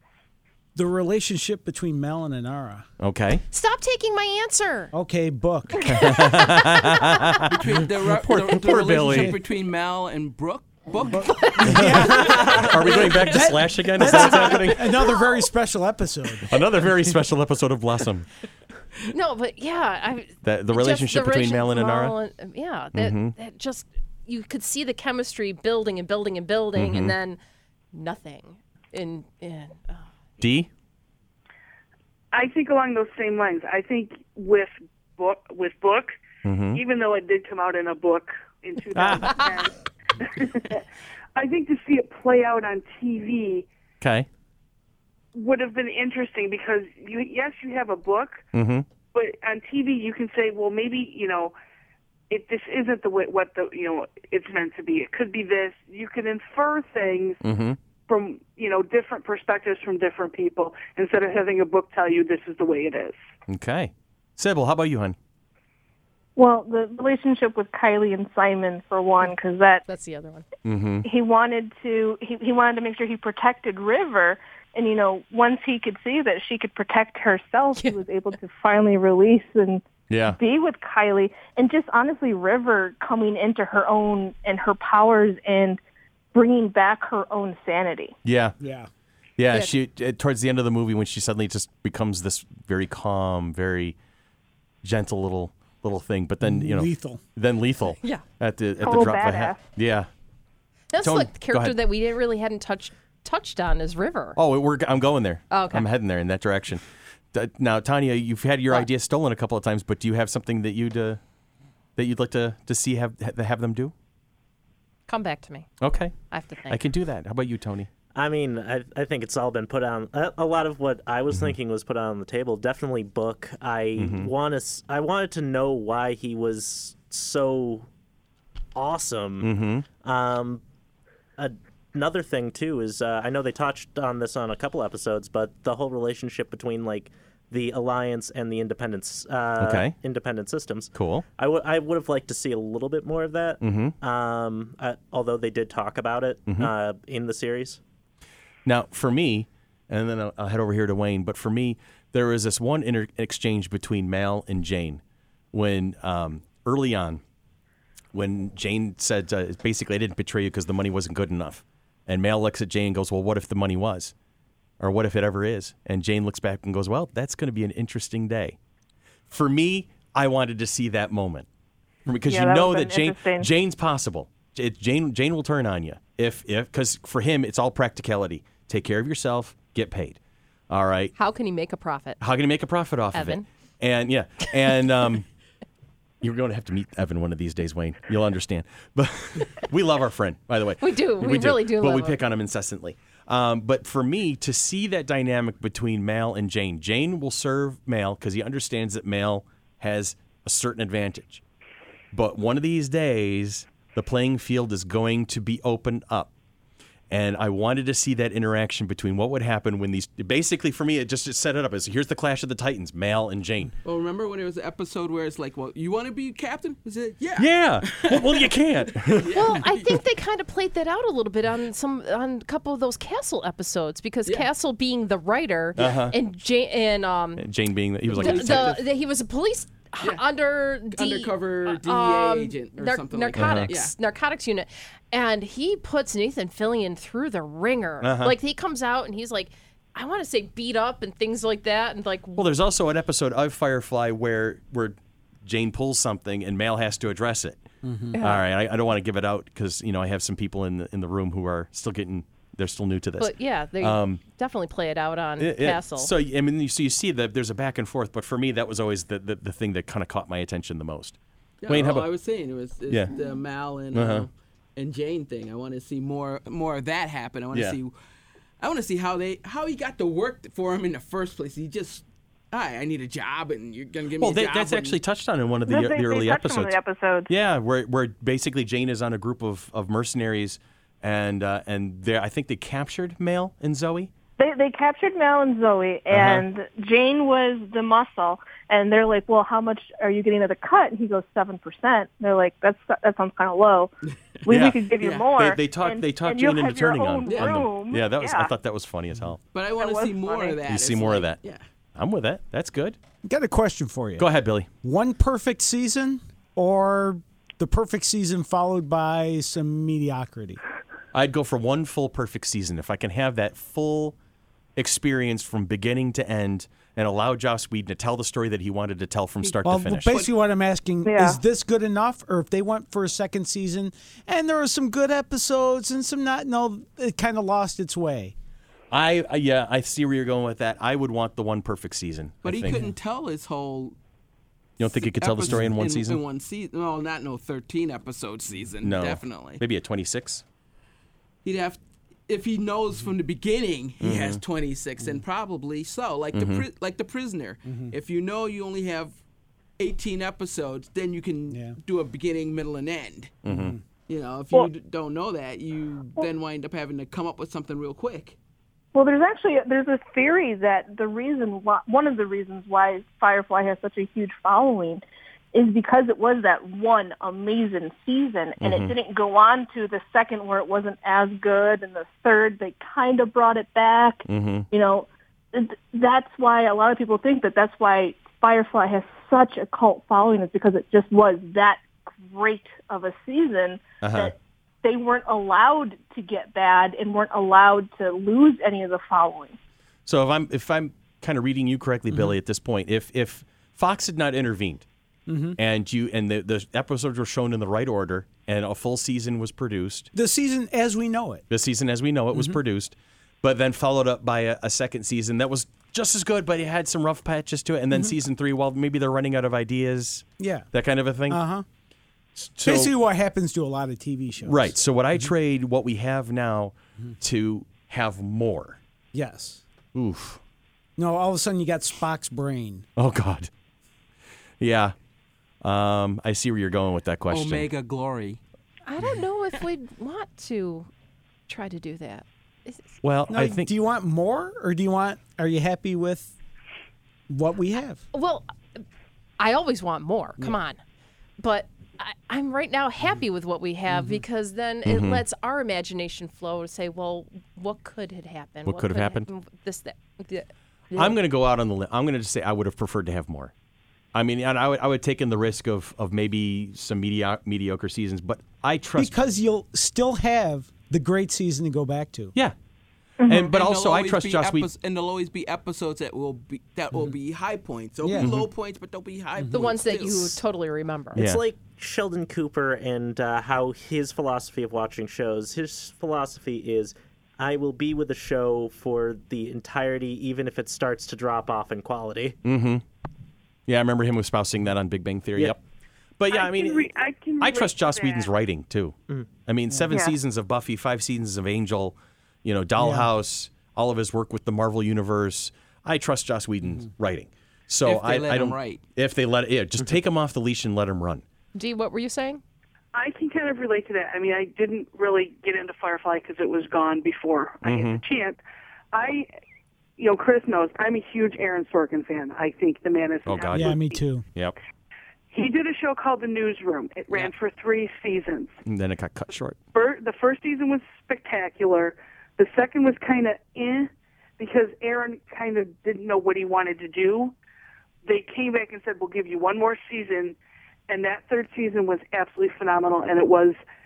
The relationship between Mel and Anara. Okay. stop taking my answer. Oh. Okay, book. Between the, re- Poor- the, the poor Billy. relationship between Mal and Brooke. Brooke. Are we going back to Slash again? Is that what's happening? Another very special episode. Another very special episode of Blossom. No, but yeah, I, The, the Just relationship between relation- Mel and Mm-hmm. Anara. Mel and- um, yeah, that, that just you could see the chemistry building and building and building, Mm-hmm. and then nothing. And, and uh, D. I think along those same lines. I think with book, with book, even though it did come out in a book in 2010, I think to see it play out on TV Okay. would have been interesting because you yes you have a book, but on TV you can say well maybe you know if this isn't the way what the you know it's meant to be it could be this you can infer things from you know different perspectives from different people instead of having a book tell you this is the way it is. Okay. Sybil, how about you, hon? Well, the relationship with Kylie and Simon for one, because that that's the other one. he wanted to he, he wanted to make sure he protected River and you know once he could see that she could protect herself he was able to finally release and Yeah. be with Kylie and just honestly River coming into her own and her powers and bringing back her own sanity Yeah. Yeah. Yeah. She uh, towards the end of the movie when she suddenly just becomes this very calm, very gentle little little thing, but then you know Lethal. Then lethal. Yeah. At the at the Total drop of a hat. badass. Yeah. That's Tony, like the go character ahead. that we didn't really hadn't touched touched on is River. Oh, we're I'm going there. Oh, okay. I'm heading there in that direction. D- Now, Tanya, you've had your idea stolen a couple of times, but do you have something that you'd uh, that you'd like to to see have have them do? Come back to me. Okay. I have to think. I can do that. How about you, Tony? I mean, I, I think it's all been put on. A, a lot of what I was thinking was put on the table. Definitely book. I want to. I wanted to know why he was so awesome. Um, a- another thing too is uh, I know they touched on this on a couple episodes, but the whole relationship between like the alliance and the independence. Uh, Okay. Independent systems. Cool. I would I would have liked to see a little bit more of that. Mm-hmm. Um, uh, although they did talk about it uh, in the series. Now, for me, and then I'll, I'll head over here to Wayne, but for me, there was this one inter- exchange between Mal and Jane when um, early on, when Jane said, uh, basically, I didn't betray you because the money wasn't good enough. And Mal looks at Jane and goes, Well, what if the money was? Or what if it ever is? And Jane looks back and goes, Well, that's going to be an interesting day. For me, I wanted to see that moment because Yeah, you that know would've that been Jane interesting. Jane's possible. It, Jane Jane will turn on you if if because for him it's all practicality. Take care of yourself, get paid. All right. How can he make a profit? How can you make a profit off of it? Evan. And yeah, and um, you're going to have to meet Evan one of these days, Wayne. You'll understand. But we love our friend, by the way. We do. We really do But love we him. pick on him incessantly. Um, but for me to see that dynamic between Mal and Jane, Jane will serve Mal because he understands that Mal has a certain advantage. But one of these days, the playing field is going to be opened up. And I wanted to see that interaction between what would happen when these basically for me it just it set it up as here's the clash of the titans, Mal and Jane. Well, Oh, remember when there was an episode where it's like, well, you want to be captain? Is it? Yeah. Yeah. well, well, you can't. Well, I think they kind of played that out a little bit on some on a couple of those Castle episodes because Castle being the writer and Jane and um Jane being that he was like the, a detective. the, the- he was a police under D- Undercover DEA agent or nar- something like that. narcotics Yeah. narcotics unit, and he puts Nathan Fillion through the ringer. Like he comes out and he's like, I want to say beat up and things like that, and like Well, there's also an episode of Firefly where where Jane pulls something and Mal has to address it. Mm-hmm. All right, I, I don't want to give it out because you know I have some people in the in the room who are still getting they're still new to this. but yeah, they definitely play it out on um, Yeah, Castle. So I mean, you, so you see that there's a back and forth, but for me, that was always the the, the thing that kind of caught my attention the most. Yeah, Wayne, how well, about I was saying it was it's Yeah. the Mal and Uh-huh. uh, and Jane thing. I want to see more more of that happen. I want to Yeah. see I want to see how they how he got to work for him in the first place. He just hi, I need a job and you're gonna give me well? a They, job. that's when- actually touched on in one of the They- they the early touched on one of episodes. the episodes. Yeah, where where basically Jane is on a group of of mercenaries, and uh, and they I think they captured Mal and Zoe. They they captured Mel and Zoe, Uh-huh. and Jane was the muscle. And they're like, "Well, how much are you getting at the cut?" And he goes, 7 percent." They're like, "That's that sounds kind of low. We, Yeah. we could give you Yeah. more." They, they talked. and- They talked and you'll Jane into have your turning on, own on room." them. Yeah, that was. I Yeah. thought that was funny as hell. But I want to was see more funny. of that. You see It's more of like- that. Yeah. I'm with that. That's good. Got a question for you. Go ahead, Billy. One perfect season or the perfect season followed by some mediocrity? I'd go for one full perfect season if I can have that full experience from beginning to end and allow Joss Whedon to tell the story that he wanted to tell from start Well, to finish. basically, what I'm asking Yeah. is this good enough? Or if they went for a second season and there were some good episodes and some not, no, it kind of lost its way. I I- yeah, I see where you're going with that. I would want the one perfect season. But I he think. couldn't tell his whole You don't think he could tell the story in episode- one In season? one season. No, not no 13 episode season. no, Definitely. Maybe at 26. he'd have if he knows from the beginning he Mm-hmm. has 26 and probably so like the pri- like the prisoner if you know you only have 18 episodes then you can Yeah. do a beginning middle and end Mm-hmm. you know if you d- don't know that you then wind up having to come up with something real quick Well, there's actually there's a theory that the reason why one of the reasons why Firefly has such a huge following is because it was that one amazing season, and it didn't go on to the second where it wasn't as good, and the third they kind of brought it back. You know, th- that's why a lot of people think that that's why Firefly has such a cult following is because it just was that great of a season that they weren't allowed to get bad and weren't allowed to lose any of the following. So if I'm if I'm kind of reading you correctly, Billy, at this point, if if Fox had not intervened, and you and the, the episodes were shown in the right order, and a full season was produced, The season as we know it. the season as we know it was produced, but then followed up by a, a second season that was just as good, but it had some rough patches to it, and then season three, well, maybe they're running out of ideas, Yeah. that kind of a thing. Uh huh. So- Basically, what happens to a lot of TV shows. Right. So what I trade what we have now to have more. Yes. Oof. No, all of a sudden you got Spock's brain. Oh God. Yeah. Um, I see where you're going with that question. Omega glory. I don't know if we'd want to try to do that. Is- Well, Now, I think do you want more or do you want are you happy with what we have? Well, I always want more. Come on. But I, I'm right now happy with what we have Mm-hmm. because then it lets our imagination flow to say, well, what could have happened? What could have happened? This, that. The, I'm going to go out on the limb. I'm going to just say I would have preferred to have more. I mean, and I would I would take in the risk of of maybe some medio- mediocre seasons, but I trust. Because you'll still have the great season to go back to. yeah. And but And also there'll I always trust be Joss Whedon. epis- and there'll always be episodes that will be that will be high points. There'll Yeah. be Mhm. low points, but there'll be high. the ones that you took. totally remember. Yeah. It's like Sheldon Cooper and uh, how his philosophy of watching shows. His philosophy is, I will be with the show for the entirety, even if it starts to drop off in quality. Yeah, I remember him espousing that on Big Bang Theory. Yeah. Yep. But yeah, I, mean, can re- I can I trust relate Joss to Whedon's that. writing too. Mm. I mean, seven Yeah. seasons of Buffy, five seasons of Angel, you know, Dollhouse, all of his work with the Marvel Universe. I trust Joss Whedon's writing. So Mm-hmm. If they I, let I him don't. write. If they let, yeah, just take him off the leash and let him run. Dee, what were you saying? I can kind of relate to that. I mean, I didn't really get into Firefly because it was gone before I Mm-hmm. had the chance. I, you know, Chris knows I'm a huge Aaron Sorkin fan. I think the man is. an Oh, God. Yeah, absolute- me too. Yep. He did a show called The Newsroom. It ran for three seasons. And then it got cut short. Fir the first season was spectacular. The second was kind of eh, because Aaron kind of didn't know what he wanted to do. They came back and said, "We'll give you one more season," and that third season was absolutely phenomenal. And it was